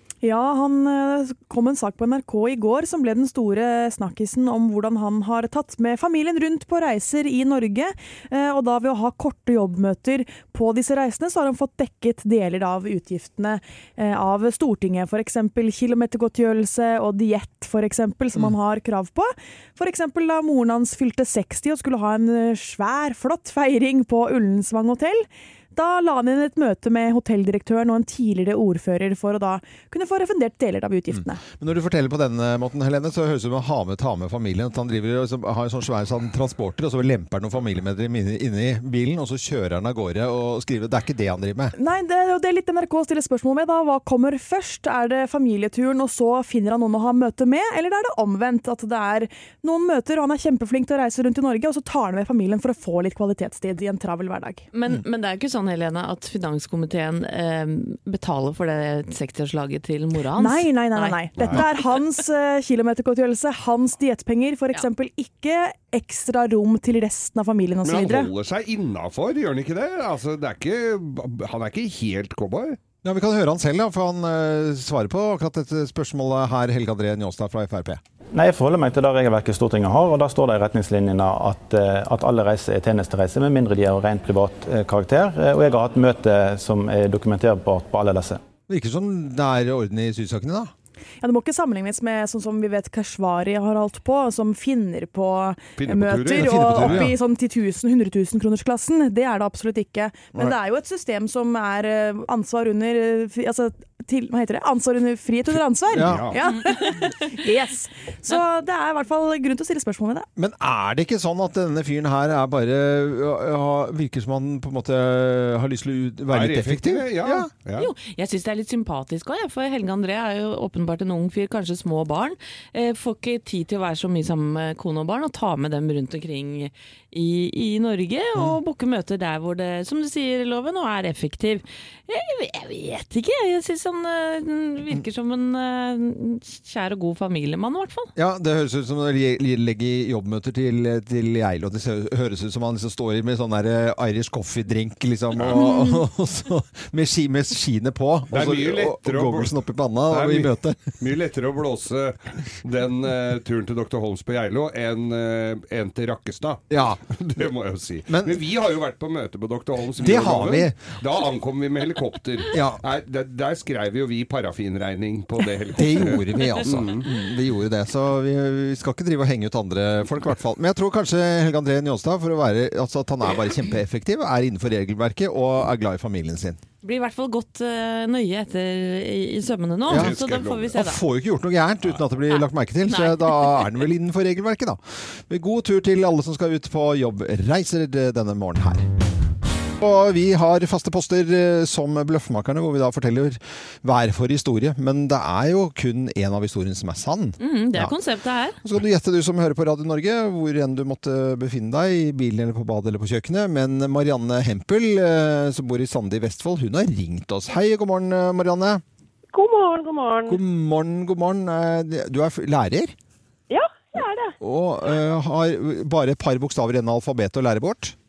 Ja, han eh, kom en sak på NRK i går som ble den store snakkisen om hvordan han har tatt med familien rundt på reiser i Norge. Eh, Og da ved å ha korte jobbmøter på disse reisene, så har han fått dekket deler av utgiftene eh, av Stortinget. F.eks. kilometergodtgjørelse og diett, f.eks., som han har krav på. F.eks. da moren hans fylte 60 og skulle ha en svær, flott feiring på Ullensvang hotell. Da la han inn et møte med hotelldirektøren og en tidligere ordfører for å da kunne få refundert deler av utgiftene. Men når du forteller på denne måten, Helene, så høres det ut som å ha med, ta med familien. At han driver og har en sånn svær sånn transporter, og så lemper han noen familiemedlemmer inni, i bilen, og så kjører han av gårde og skriver. Det er ikke det han driver med. Nei, det, det er litt NRK stiller spørsmål med. da. Hva kommer først? Er det familieturen, og så finner han noen å ha møte med? Eller er det omvendt? At det er noen møter, og han er kjempeflink til å reise rundt i Norge, og så tar han med familien for å få litt kvalitetstid i en travel hverdag. Men, men det er jo ikke sånn Helene, at finanskomiteen eh, betaler for det 60-årslaget til mora hans? Nei, nei, nei. nei, nei. Dette er hans eh, kilometergodtgjørelse, hans diettpenger. F.eks. ikke ekstra rom til resten av familien Men han holder seg innafor, gjør han ikke det? Altså, det er ikke, han er ikke helt cowboy. Ja, Vi kan høre han selv, ja, for han eh, svarer på akkurat dette spørsmålet her, Helge André Njåstad fra Frp. Nei, Jeg forholder meg til det regelverket Stortinget har, og da står det i retningslinjene at, eh, at alle reiser er tjenestereiser, med mindre de er av rent privat eh, karakter. Eh, Og jeg har hatt møte som er dokumenterbart på alle disse. Virker som det er orden i sysakene, da. Ja, det må ikke sammenlignes med sånn som vi vet Keshvari har holdt på, som finner på Finner på turer, møter ja, finner på og oppi ja. i sånn 10 000 100 000 kronersklassen. Det er det absolutt ikke. Men Nei. det er jo et system som er ansvar under altså, til, Hva heter det? Ansvar under frihet under ansvar. Ja. Ja. yes. Så det er i hvert fall grunn til å stille spørsmål ved det. Men er det ikke sånn at denne fyren her er bare Virker som han på en måte har lyst til å være litt effektiv? Ja. ja. Jo, jeg syns det er litt sympatisk òg, for Helge André er jo åpenbart en ung fyr, kanskje små barn. Eh, får ikke tid til å være så mye sammen med kone og barn, og ta med dem rundt omkring i, i Norge. Og booke møter der hvor det, som du sier, loven, og er effektiv. Jeg, jeg vet ikke, jeg syns han eh, virker som en eh, kjær og god familiemann, i hvert fall. Ja, det høres ut som å legger legge jobbmøter til, til Geilo. Det høres ut som han liksom står med sånn der eh, Irish coffee-drink, liksom, og, og, så med, ski, med skiene på. Og, er så, og, og gogglesen panna er og i møte. Mye lettere å blåse den uh, turen til Dr. Holmes på Geilo enn uh, en til Rakkestad. Ja. Det må jeg jo si. Men- Men, vi har jo vært på møte på Dr. Holmes. Det har vi. Da ankom vi med helikopter. Ja. Nei, der, der skrev jo vi parafinregning på det Det gjorde vi, altså. Mm, vi gjorde det. Så vi, vi skal ikke drive og henge ut andre folk, i hvert fall. Men jeg tror kanskje Helge André Njåstad, for å være, altså at han er bare kjempeeffektiv, er innenfor regelverket og er glad i familien sin. Blir i hvert fall gått uh, nøye etter i, i sømmene nå, Ja. så da får vi se, da. Han får jo ikke gjort noe gærent uten at det blir lagt merke til, så da er han vel innenfor regelverket, da. God tur til alle som skal ut på jobbreiser denne morgenen her. Og vi har faste poster eh, som Bløffmakerne, hvor vi da forteller hver for historie. Men det er jo kun én av historiene som er sann. Mm, det er Ja. konseptet her. Så kan du gjette, du som hører på Radio Norge, hvor enn du måtte befinne deg, i bilen eller på badet eller på kjøkkenet. Men Marianne Hempel, eh, som bor i Sande i Vestfold, hun har ringt oss. Hei, god morgen, eh, Marianne. God morgen, god morgen. God morgen, god morgen. Du er lærer? Ja, jeg er det. Og uh, har bare et par bokstaver igjen av alfabetet å lære bort?